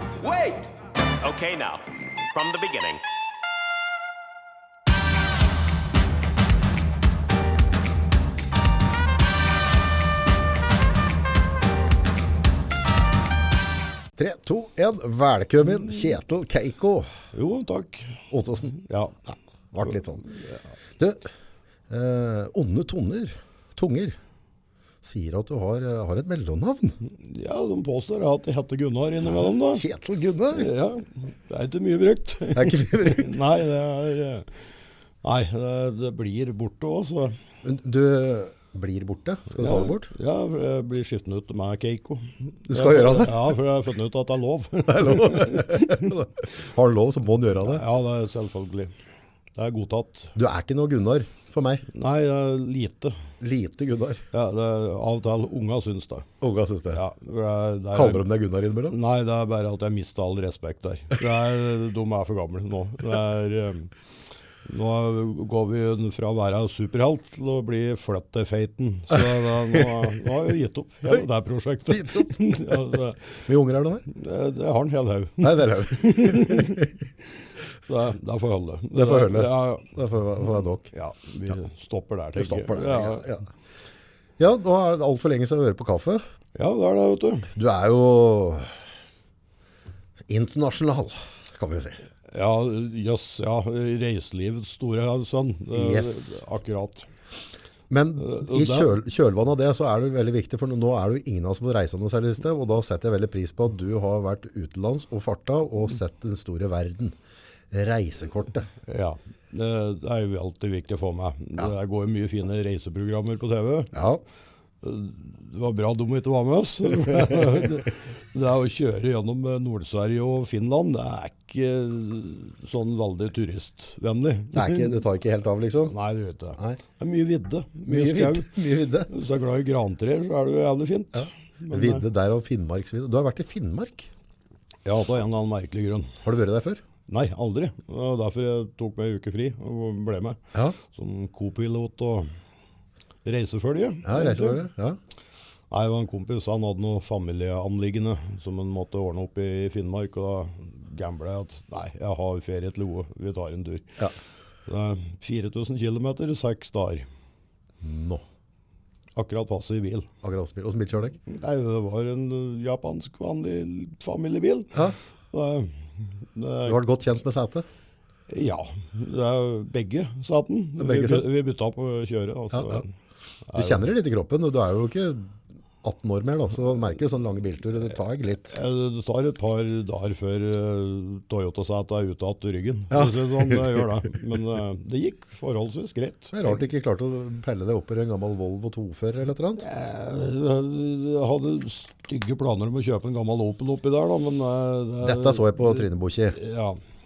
Wait! Okay, now, from the beginning. Tre, to, én. Velkommen, Kjetil Keiko Jo, takk. Ottosen. Ja. Ja, Vart litt sånn. Du, eh, Onde toner, tunger, sier at du har, eh, har et mellomnavn. ja, de påstår at jeg heter Gunnar innimellom, da. Kjetil Gunnar. Ja, det er ikke mye brukt. Det er ikke mye brukt. Nei, det er eh, Nei, det, det blir borte òg, så Men Du blir borte. Skal du ta det bort? Ja, for jeg blir skiftende ut med Keiko. Du skal gjøre det? Ja, for jeg har funnet ut at det er lov. Har du lov, så må du gjøre det. Ja, det er selvfølgelig. Det er godtatt. Du er ikke noe Gunnar for meg. Nei, det er lite. Lite Gunnar. Ja, det er, av og til unga syns det. Unga syns det. Ja, for det er, det er, Kaller de deg Gunnar innimellom? Nei, det er bare at jeg mista all respekt der. Det er, de er for gamle nå. Det er, eh, nå går vi fra å være superhelt til å bli flytt til feiten. Så det, er- nå, nå har jeg gitt opp hele det prosjektet. Gitt opp? Ja, det, Hvor mange unger er det du har? det, det har en hel haug. Nei, det er lov. Det, det får holde. Det får holde. Ja, Det får være- får være nok. ja, vi stopper der, Du tenker jeg. stopper der. Ja, Ja, ja. ja nå er det altfor lenge siden vi hører på kaffe. ja, det er det, vet du. Du er jo internasjonal, kan vi si. Ja, jøss. ja, reiselivets store sønn. Det- Yes. Akkurat. Men Eh, og i da- kjøl, kjølvannet av det så er det veldig viktig, for nå er det jo ingen av oss som reiser noe særlig i sted, og da setter jeg veldig pris på at du har vært utenlands og farta og sett den store verden. Reisekortet. Ja. Det, det er jo alltid viktig for meg. Det går jo mye fine reiseprogrammer på TV. Ja, Det var bra de ikke var med oss. det, det å kjøre gjennom eh, Nord-Sverige og Finland, det er ikke sånn veldig turistvennlig. det, er ikke, det tar ikke helt av liksom. Nei, det gjør ikke Nei. det. Det er mye vidde. Mye, Mye skau. vidde. Mye vidde. Hvis du er glad i grantrær, så er det jo jævlig fint. Men, eh, Vidde der og Finnmarksvidde. Du har vært i Finnmark. Ja, av en eller annen merkelig grunn. Har du vært der før? Nei, aldri. Det var derfor jeg tok meg en uke fri og ble med. Ja. Som co-pilot og reisefølge. Ja, reisefølge. Ja. Nei, det var en kompis. Han hadde noe familieanliggende som han måtte ordne opp i Finnmark. Og da gambla jeg at nei, jeg har ferie til Loe, vi tar en tur. Ja. Det er 4000 km, seks dager. Nå. Akkurat passe i bil. Akkurat avspill. Åssen bil kjører deg? Nei, det var en ø, japansk vanlig familiebil. Ja. Det, det, Du har vært godt kjent med setet? ja. Det er begge saten. Begge vi, satt. by- vi bytta på å kjøre. Altså. Ja, ja. Du kjenner det litt i kroppen, og du er jo ikke 18 år mer, da, så du merker sånn sånne lange bilturer. Det tar litt. Eh, Det tar et par dager før eh, Toyota-setet er ute av ryggen. for å si det Sånn, det gjør det. Men eh, det gikk forholdsvis greit. Det er rart du ikke klarte å pelle deg opp i en gammel Volvo 2-fører eller et eller annet. Eh, Jeg hadde stygge planer om å kjøpe en gammel Opel oppi der, da, men eh, det, Dette så jeg på Trynebukki. ja,